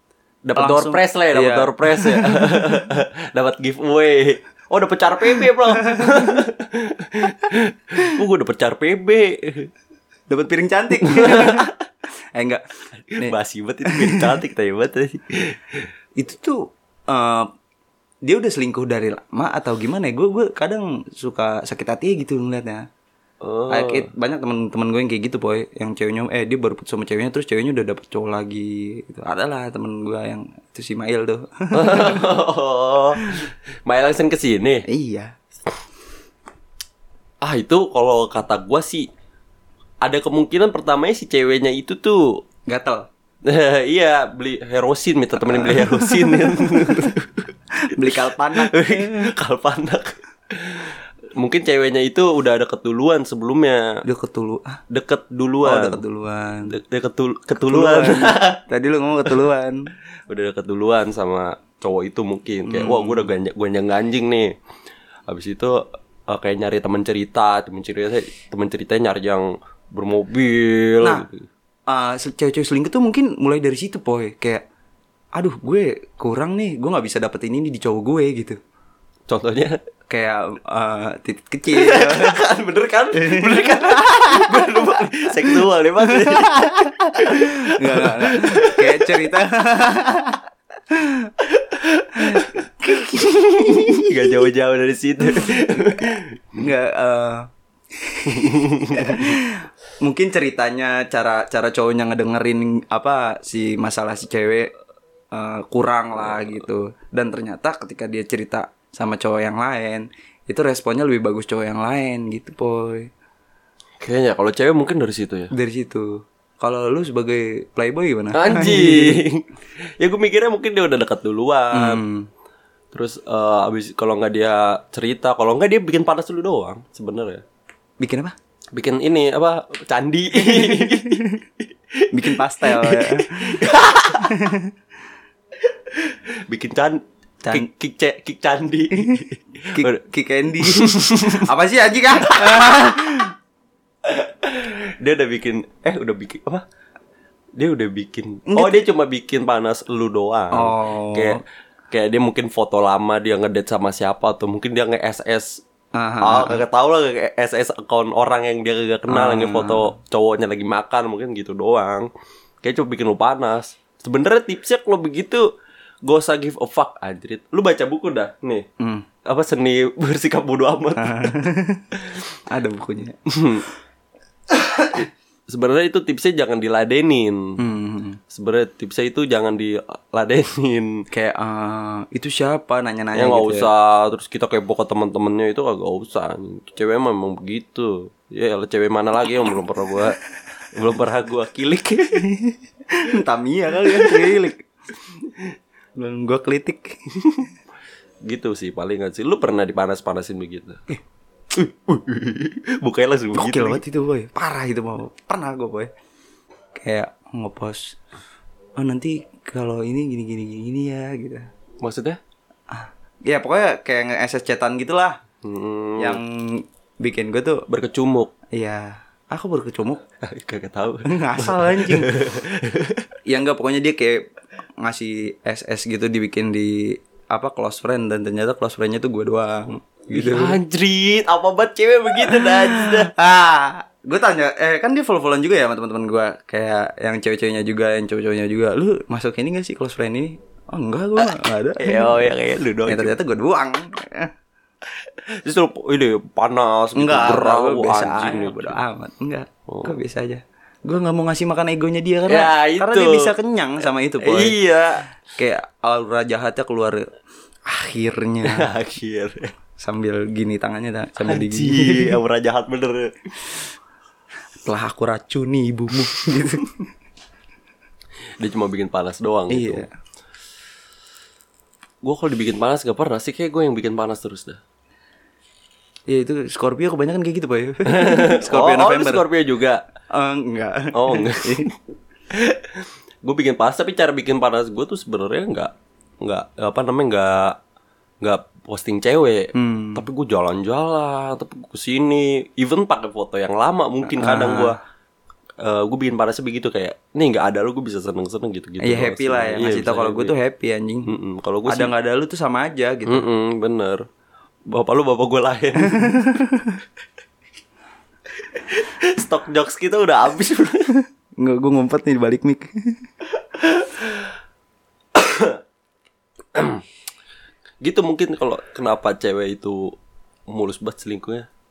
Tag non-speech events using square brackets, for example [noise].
Dapat door langsung- prize lah ya, dapat Iya. door prize [laughs] ya. dapat giveaway. Oh, udah pecar PB, [laughs] Bro. oh, gue udah pecar PB. dapet piring [laughs] cantik. eh enggak. Nih, Basi banget itu piring cantik tapi banget. tadi. itu tuh eh, dia udah selingkuh dari lama atau gimana ya? Gue gue kadang suka sakit hati gitu ngeliatnya. Oh. [laughs] Kayak it- banyak teman-teman gue yang kayak gitu boy, yang ceweknya eh dia baru putus sama ceweknya terus ceweknya udah dapet cowok lagi. Gitu. Adalah temen gue yang itu si Mail tuh. [laughs] oh. Maya langsung ke sini. iya. Ah, itu kalau kata gua sih ada kemungkinan pertamanya si ceweknya itu tuh [laughs] Gatel. [laughs] iya beli herosin minta temenin beli [laughs] herosin [laughs] beli kalpanak kalpanak mungkin ceweknya itu udah ada ketuluan sebelumnya Dia ketulu ah, deket oh, duluan udah ketuluan. De- deket tul- ketuluan [laughs] Tadi lu ngomong ketuluan. [laughs] udah deket duluan sama cowok itu mungkin kayak wah gue udah ganjang ganjang ganjing nih habis itu eh, kayak nyari teman cerita teman cerita teman ceritanya nyari yang bermobil Nah, eh, se- cewek-cewek selingkuh tuh mungkin mulai dari situ poy kayak aduh gue kurang nih gue nggak bisa dapetin ini di cowok gue gitu contohnya [laughs] kayak eh, titik kecil [laughs] kan bener kan bener kan [laughs] Gua lupa. seksual ya mas Enggak, enggak, enggak. kayak cerita nggak jauh-jauh dari situ Enggak eh mungkin ceritanya cara cara cowoknya ngedengerin apa si masalah si cewek eh, kurang lah gitu dan ternyata ketika dia cerita sama cowok yang lain itu responnya lebih bagus cowok yang lain gitu poy kayaknya kalau cewek mungkin dari situ ya dari situ kalau lu sebagai playboy gimana Anjing. [laughs] ya gue mikirnya mungkin dia udah dekat duluan. Hmm. Terus eh, abis kalau nggak dia cerita, kalau nggak dia bikin panas dulu doang sebenarnya. bikin apa Bikin ini apa [laughs] candi. bikin pastel ya. bikin can Can- kick, kick, ce- kick candi. [laughs] kick, kick candy apa sih anjing kan dia udah bikin eh udah bikin apa? Dia udah bikin. Oh, dia cuma bikin panas lu doang. Oh. Kayak kayak dia mungkin foto lama dia ngedate sama siapa atau mungkin dia nge-SS Aha. Ah. Ah, kagak tahu lah kayak SS account orang yang dia kagak kenal yang foto cowoknya lagi makan mungkin gitu doang. Kayak cuma bikin lu panas. Sebenarnya tipsnya kalau begitu gak usah give a fuck anjrit. Lu baca buku dah nih. Hmm. Apa seni [laughs] bersikap bodoh amat. [laughs] Ah. ada bukunya [laughs] Sebenarnya itu tipsnya jangan diladenin. Hmm. Sebenarnya tipsnya itu jangan diladenin. kayak eh, itu siapa nanya-nanya Ya nggak gitu ya. [laughs] usah terus kita kepo ke teman-temannya itu kagak usah. Cewek emang memang begitu. Ya elah, cewek mana lagi yang belum pernah gua belum pernah gua kilik. [laughs] Tamiya kali ya kelilik belum gua kelitik gitu sih paling nggak sih. Lu pernah dipanas-panasin begitu? Bukannya langsung begitu. gokil banget itu boy parah itu mau pernah gua boy kayak ngepost oh nanti kalau ini gini gini gini, gini ya gitu Maksudnya? ah. ya pokoknya kayak nge SS chatan gitulah Hmm, yang bikin gua tuh berkecumuk. [laughs] ya aku baru kecomuk Kagak tahu. ngasal anjing [laughs] ya enggak pokoknya dia kayak ngasih SS gitu dibikin di apa close friend dan ternyata close friendnya tuh gue doang [laughs] gitu Anjrit, apa banget cewek begitu [laughs] dah. ah gue tanya eh kan dia follow followan juga ya sama teman-teman gue kayak yang cewek-ceweknya juga yang cowok-cowoknya juga lu masuk ini gak sih close friend ini oh enggak gue enggak [laughs] ada ya, Yo, ya kayak lu doang. ternyata gue doang Terus lu ini panas gitu, enggak gerah, gue wah, biasa anjing gitu. lu. aja Oh. bodo amat enggak gue biasa aja gue nggak mau ngasih makan egonya dia karena Ya, karena itu. dia bisa kenyang sama itu boy Iya. [laughs] kayak aura jahatnya keluar akhirnya Akhir. sambil gini tangannya dah, sambil Anjing, digigit aura jahat bener. telah aku racuni ibumu [laughs] gitu Dia cuma bikin panas doang gitu. iya Gue kalau dibikin panas gak pernah sih kayak gue yang bikin panas terus [laughs] dah. ya itu Scorpio kebanyakan kayak gitu pak [laughs] ya oh, oh, Scorpio lu November Scorpio juga. Eh, enggak Oh enggak. [laughs] gue bikin panas tapi cara bikin panas gue tuh sebenarnya nggak nggak apa namanya nggak nggak posting cewek Hmm. tapi gue jalan-jalan tapi gue kesini even pakai foto yang lama mungkin kadang gue Ah. gue bikin panasnya begitu kayak nih nggak ada lu gue bisa seneng-seneng gitu-gitu [laughs] Iya doang happy sih. lah Iya, ya ngasih tau bisa kalau gue happy. Hmm. tuh happy anjing Mm-mm, kalau gue ada nggak ada lu tuh sama aja gitu Mm-mm, bener. Bapak lu bapak gue lain. [laughs] Stok jokes kita udah habis. [laughs] nggak gue ngumpet nih di balik mic [laughs] gitu mungkin kalau kenapa cewek itu mulus banget selingkuhnya.